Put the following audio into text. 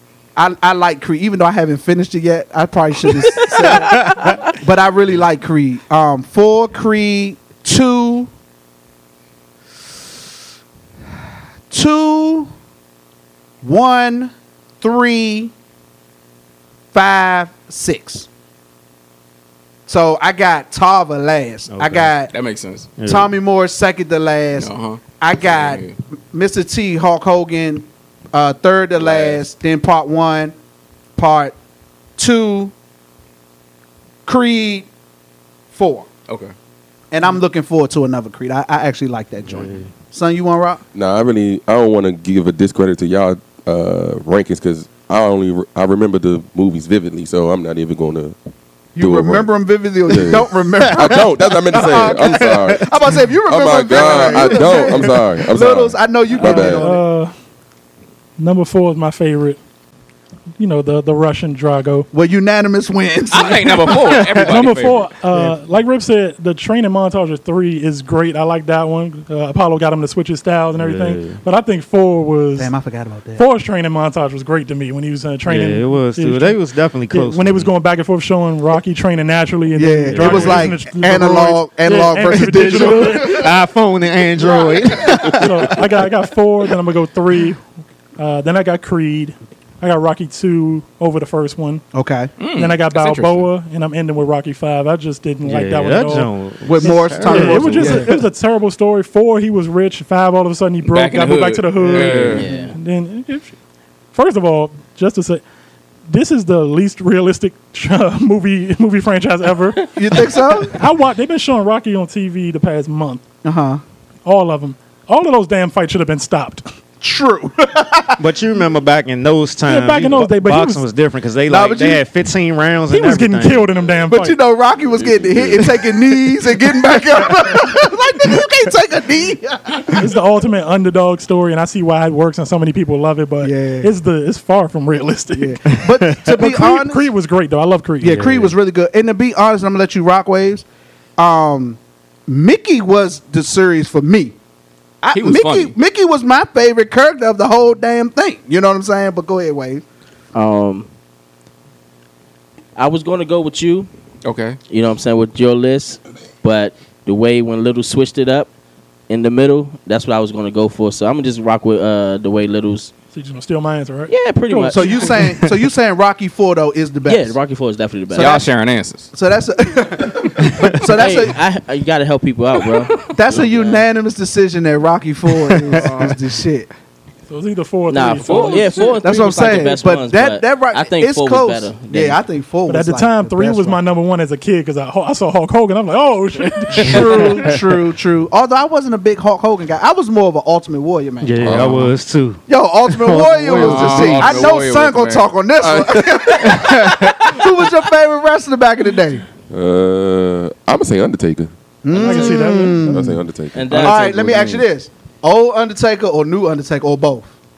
I, I like Creed, even though I haven't finished it yet. I probably should have said it. But I really like Creed. Um, four Creed, two, two, one, three, five, six. So I got Tava last. I Okay. got That makes sense. Yeah. Tommy Moore second to last. Uh-huh. I got Yeah. Mr. T, Hulk Hogan, uh, third to last. Then part one, part two, Creed four. Okay. And I'm looking forward to another Creed. I, I actually like that joint. Son, you want rock? Nah, I really I don't want to give a discredit to y'all uh, rankings because I only re- I remember the movies vividly, so I'm not even going to. You remember him vividly or you Yeah. don't remember? I don't. That's what I meant to say. I'm sorry. I'm about to say if you Oh remember my him vividly, god, I don't. I'm sorry. I'm Littles, sorry. I know you My can get bad. on it. Uh, number four is my favorite. You know the the Russian Drago. Well, unanimous wins. I think number four. Everybody Number favorite. four, uh, like Rip said, the training montage of three is great. I like that one. Uh, Apollo got him to switch his styles and everything. Yeah. But I think four was Damn, I forgot about that. four's training montage was great to me when he was uh, training. Yeah, it was too. They was definitely Yeah, close. when to they was me. going back and forth showing Rocky training naturally, and Yeah, then it Drago was like using the- the analog- roids. analog versus digital. iPhone and Android. you know, I got I got four, then I'm gonna go three, uh, then I got Creed, I got Rocky two over the first one, Okay. then I got Mm, that's Balboa, and I'm ending with Rocky five. I just didn't like that one at all. With Morris, Tommy Yeah, Morris. it was just yeah. a, it was a terrible story. Four, he was rich. Five, all of a sudden he broke. Back in Got the moved back to hood. the hood. Yeah. And then, if- first of all, just to say, this is the least realistic uh, movie movie franchise ever. You think so? I watch. They've been showing Rocky on TV the past month. Uh huh. All of them. All of those damn fights should have been stopped. True. But you remember back in those times, back in you- those days, but he boxing was, was- different because they Nah, like but they you- had 15 rounds. He and was getting everything. killed in them damn But fights. you know, Rocky was getting hit and taking knees and getting back up. like, nigga, you can't take a knee. it's the ultimate underdog story, and I see why it works and so many people love it. But Yeah. it's the it's far from realistic. But to be Creed, honest, Creed was great though. I love Creed. yeah, Creed was really good. And to be honest, I'm gonna let you rock waves. Um, Mickey was the series for me. I, He was Mickey, funny. Mickey was my favorite character of the whole damn thing. You know what I'm saying? But go ahead, Wave. Um, I was going to go with you. Okay. You know what I'm saying with your list, but the way when Little switched it up in the middle, that's what I was going to go for. So I'm gonna just rock with uh, the way Little's. So you just gonna steal my answer, right? Yeah, pretty much. So you saying so you saying Rocky Four though is the best? yeah, Rocky Four is definitely the best. Y'all sharing answers. So that's a so that's hey, a I- I- you gotta help people out, bro. that's a unanimous decision that Rocky Four is, is the shit. So it's either four or nah, three. four, yeah, four. And That's what three I'm was like saying. the best but ones, that but that right, I think it's four close. was better. than- yeah, I think four. But was at the like time, three best was my one. number one as a kid because I, I saw Hulk Hogan. I'm like, oh shit. true, true, true. Although I wasn't a big Hulk Hogan guy, I was more of an Ultimate Warrior man. Yeah, Oh. I was too. Yo, Ultimate Warrior was the Warrior. shit. I Ultimate know Warrior Son was gonna the talk on this one. Who was your favorite wrestler back in the day? Uh, I'm gonna say Undertaker. I can see that. I'm gonna say Undertaker. And Mm. All that, right, let me ask you this: old Undertaker or new Undertaker or both?